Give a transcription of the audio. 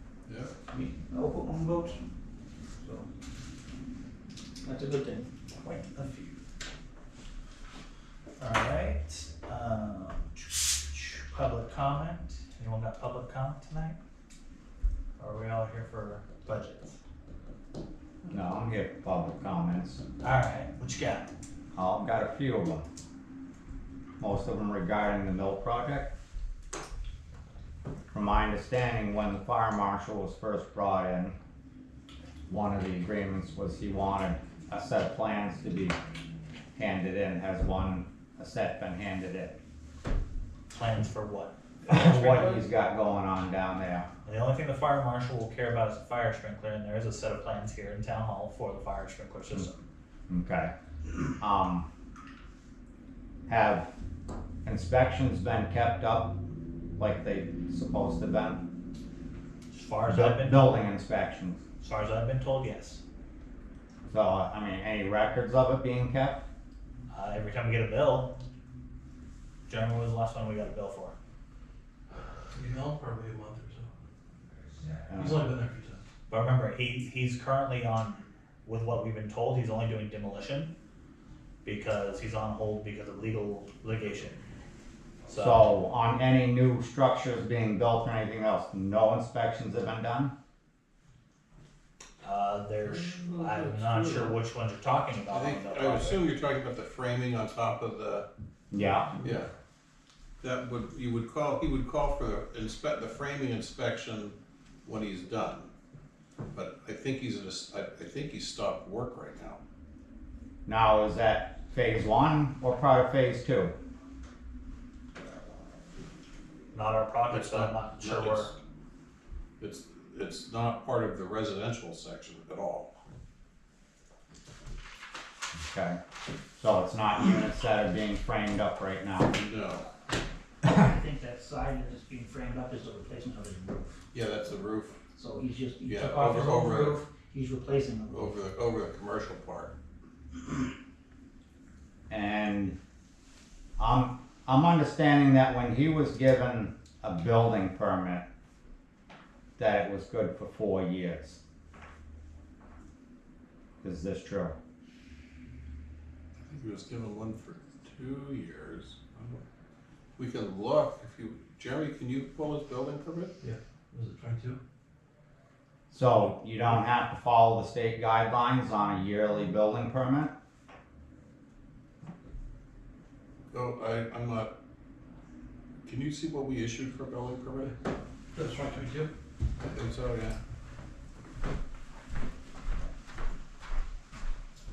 Yeah. I mean, local own boats, so. That's a good thing. Quite a few. Alright, um, public comment, anyone got public comment tonight? Or are we all here for budgets? No, I'm getting public comments. Alright, what you got? I've got a few of them. Most of them regarding the mill project. From my understanding, when the fire marshal was first brought in, one of the agreements was he wanted a set of plans to be handed in. Has one, a set been handed in? Plans for what? What he's got going on down there. The only thing the fire marshal will care about is the fire sprinkler, and there is a set of plans here in town hall for the fire sprinkler system. Okay. Um, have inspections been kept up like they supposed to been? As far as I've been, Building inspections. as far as I've been told, yes. So, I mean, any records of it being kept? Uh, every time we get a bill, Jeremy, when was the last one we got a bill for? You know, probably a month or so. He's Uh, only been there a few times. But remember, he he's currently on with what we've been told. He's only doing demolition because he's on hold because of legal litigation. So, So, on any new structures being built or anything else, no inspections have been done? uh, there's I'm not sure which ones you're talking about. I on think, the I would project. assume you're talking about the framing on top of the, Yeah, yeah. That would, you would call, he would call for the inspect, the framing inspection when he's done. But I think he's, in a s- I I think he's stopped work right now. now is that phase one or part of phase two? not our project, It's so I'm not sure where. it's- It's, it's not part of the residential section at all. Okay, so it's not units that are being framed up right now? No, I think that side that is being framed up is the replacement of his roof, yeah, that's the roof so he's just, he Yeah, took off his over- old over- roof, he's replacing the roof. over the, over the commercial part. And I'm, I'm understanding that when he was given a building permit, that it was good for four years. Is this true? I think he was given one for two years. I don't- We can look if you, Jeremy, can you pull his building permit? Was it twenty-two? So you don't have to follow the state guidelines on a yearly building permit? Oh, I, I'm not, can you see what we issued for building permit? That's twenty twenty-two? I think so, yeah.